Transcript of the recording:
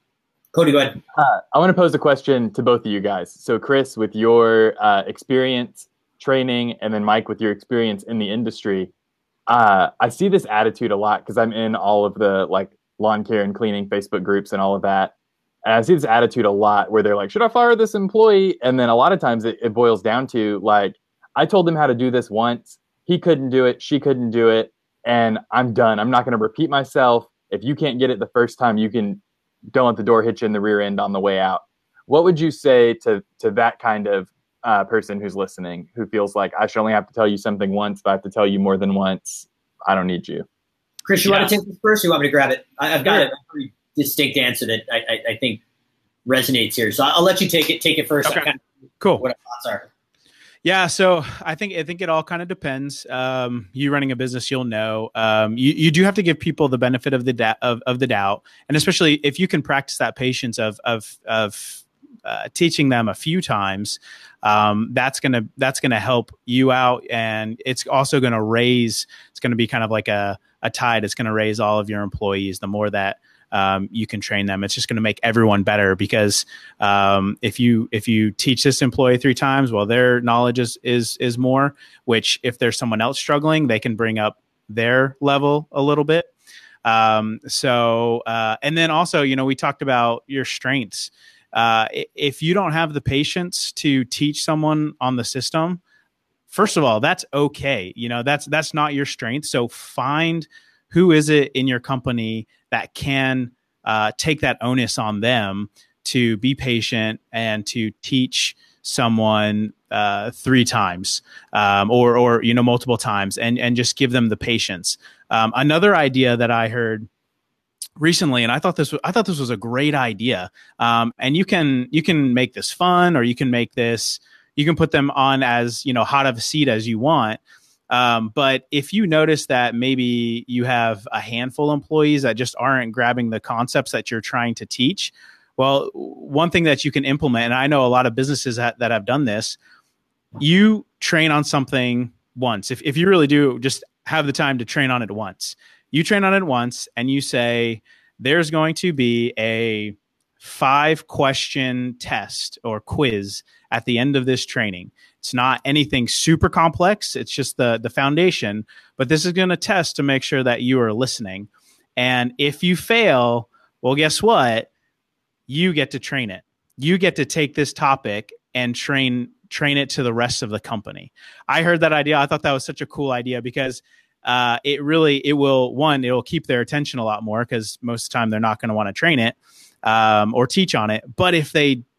Cody, go ahead. Uh, I want to pose a question to both of you guys. So, Chris, with your uh, experience training, and then Mike, with your experience in the industry, uh, I see this attitude a lot because I'm in all of the like lawn care and cleaning Facebook groups and all of that. And I see this attitude a lot where they're like, should I fire this employee? And then a lot of times it, it boils down to like, I told him how to do this once. He couldn't do it. She couldn't do it. And I'm done. I'm not going to repeat myself. If you can't get it the first time, you can don't let the door hit you in the rear end on the way out. What would you say to to that kind of uh, person who's listening, who feels like I should only have to tell you something once, but I have to tell you more than once? I don't need you. Chris, you yeah. want to take this first? Or you want me to grab it? I, have got sure. it distinct answer that I, I, I think resonates here. So I'll let you take it take it first. Okay. Kind of cool. What our thoughts are? Yeah, so I think I think it all kind of depends. Um, you running a business, you'll know. Um, you you do have to give people the benefit of the da- of, of the doubt, and especially if you can practice that patience of of of uh, teaching them a few times, um, that's gonna that's gonna help you out, and it's also gonna raise. It's gonna be kind of like a a tide. It's gonna raise all of your employees. The more that um, you can train them. It's just going to make everyone better because um, if you if you teach this employee three times, well, their knowledge is is is more. Which if there's someone else struggling, they can bring up their level a little bit. Um, so uh, and then also, you know, we talked about your strengths. Uh, if you don't have the patience to teach someone on the system, first of all, that's okay. You know, that's that's not your strength. So find who is it in your company that can uh, take that onus on them to be patient and to teach someone uh, three times um, or or you know multiple times and and just give them the patience. Um, another idea that I heard recently and i thought this was i thought this was a great idea um, and you can you can make this fun or you can make this you can put them on as you know hot of a seat as you want um, but if you notice that maybe you have a handful of employees that just aren't grabbing the concepts that you're trying to teach, well, one thing that you can implement, and I know a lot of businesses that, that have done this, you train on something once. If, if you really do just have the time to train on it once, you train on it once and you say, there's going to be a five question test or quiz at the end of this training. It's not anything super complex. It's just the the foundation, but this is going to test to make sure that you are listening. And if you fail, well guess what? You get to train it. You get to take this topic and train train it to the rest of the company. I heard that idea. I thought that was such a cool idea because uh, it really it will one it will keep their attention a lot more because most of the time they're not going to want to train it um, or teach on it. But if they